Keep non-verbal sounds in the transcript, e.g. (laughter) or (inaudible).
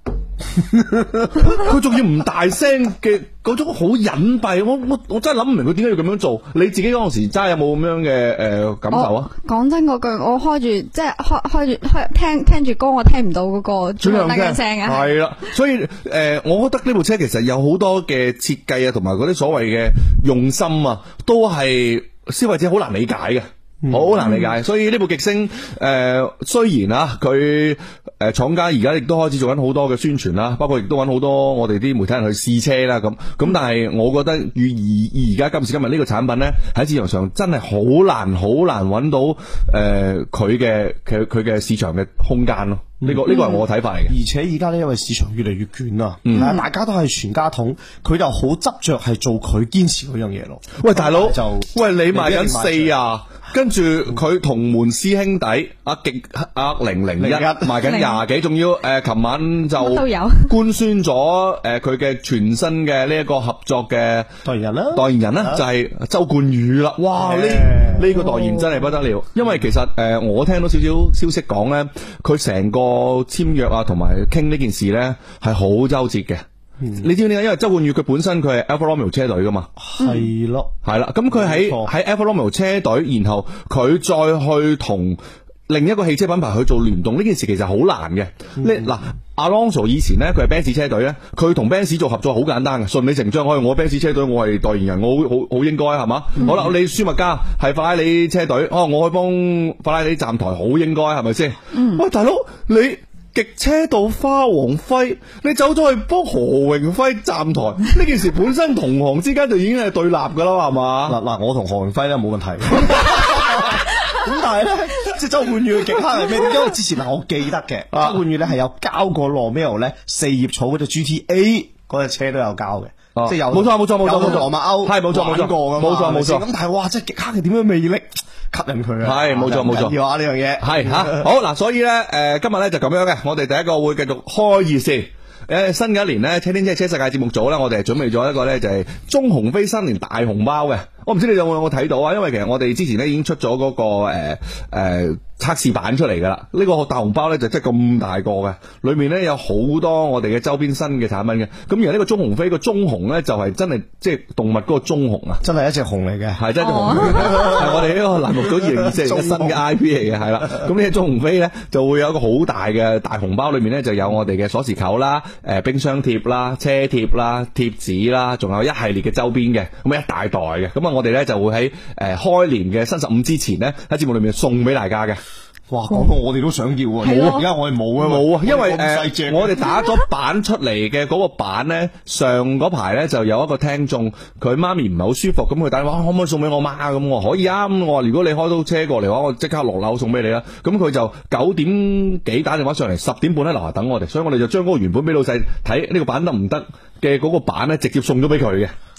佢仲要唔大聲嘅嗰種好隱蔽，我我我真係諗唔明佢點解要咁樣做。你自己嗰陣時揸有冇咁樣嘅诶感受啊？講真嗰句，我開住即係開開住開聽聽住歌，我聽唔到嗰個轉向燈嘅聲啊，系啦，所以诶、呃我覺得呢部車其實有好多嘅設計啊，同埋嗰啲所謂嘅用心啊，都係消費者好難理解嘅。好難理解，所以呢部極星诶、呃雖然啊，佢诶厂家而家亦都開始做緊好多嘅宣傳啦，包括亦都揾好多我哋啲媒體人去試車啦，咁咁，但係我覺得與而而家今時今日呢個產品呢，喺市場上真係好難好難揾到诶佢嘅佢佢嘅市場嘅空間咯，呢、個呢、個係我嘅睇法嚟嘅。嗯而且而家呢，因為市場越嚟越卷啦，嗯係啊大家都係全家桶，佢就好執着係做佢堅持嗰樣嘢咯。喂，大佬，就喂，你賣緊四啊，跟住佢同門師兄弟阿極阿零零一零一賣緊廿幾，仲要誒，琴、晚就乜都有官宣咗誒佢嘅全新嘅呢一個合作嘅代言人啦，代言人啦啊就係周冠宇啦，哇！呢呢個代言真係不得了，因為其實誒、呃我聽到少少消息講呢，佢成個簽約啊同埋傾呢件事呢係好周折嘅。嗯你知唔知啊？因為周冠宇佢本身佢係 Alfa Romeo 車隊噶嘛，係咯，系啦，咁佢喺喺 Alfa Romeo 車隊，然後佢再去同另一個汽車品牌去做聯動，呢件事其實好難嘅。嗯呢嗱、Alonso 以前呢，佢係 Benz 車隊呢，佢同 Benz 做合作好簡單嘅，順理成章。哎我係我 Benz 車隊，我係代言人，我好好好應該啊係嘛？嗯好啦，你舒麥加係法拉利車隊，哦，我去幫法拉利站台，好應該啊係咪先？嗯喂，大佬你。極車道花王輝，你走咗去幫何榮輝站台，呢件事本身同行之間就已經係對立㗎啦，係嘛？嗱嗱，我同何榮輝咧冇問題。咁但係咧， (laughs) 即係周冠宇嘅極黑係 (laughs) 咩？因為之前嗱，我記得嘅，啊周冠宇咧係有交過羅 m e o 咧四葉草嗰只 GTA 嗰只車都有交嘅。即係有哦冇錯冇錯冇錯有冇錯羅密歐係冇錯冇錯玩過㗎嘛冇錯係咪先冇錯咁但係哇，即係極黑嘅點樣魅力吸引佢啊！係冇錯冇錯要啊呢樣嘢係吓、好嗱，所以咧，诶、今日咧就咁樣嘅，我哋第一個會繼續開熱線。诶、新嘅一年咧，車天車車世界節目組咧，我哋係準備咗一個咧就係中紅飛新年大紅包嘅。我唔知你有冇有冇睇到啊？因為其實我哋之前咧已經出咗嗰、個诶诶测试版出嚟噶啦。呢、個大紅包咧就真係咁大個嘅，裏面咧有好多我哋嘅周邊新嘅產品嘅。咁而呢個中紅飛個中紅咧就係真係即係動物嗰個中紅啊！真係一隻熊嚟嘅。系真係紅飛，係我哋呢個欄目組二零 (laughs) 二四年嘅新嘅 I P 嚟嘅，係啦。咁呢只中紅飛咧就會有一個好大嘅大紅包，裏面咧就有我哋嘅鎖匙扣啦、誒冰箱貼啦、車貼啦、貼紙啦，仲有一系列嘅周邊嘅，咁啊一大袋嘅。咁啊，我哋咧就會喺誒開年嘅新十五之前咧喺節目裏面送俾大家嘅。哇，講到我哋都想要啊！係咯而家我哋冇啊嘛，冇啊，因為我哋咁細誒隻我哋打咗版出嚟嘅嗰個版咧，上嗰排咧就有一個聽眾，佢媽咪唔係好舒服，咁佢打電話可唔可以送俾我媽咁？我話可以啊，咁我話如果你開到車過嚟嘅話，我即刻落樓送俾你啦。咁佢就九點幾打電話上嚟，十點半喺樓下等我哋，所以我哋就將嗰個原本俾老細睇呢個版得唔得嘅嗰個版咧，直接送咗俾佢嘅。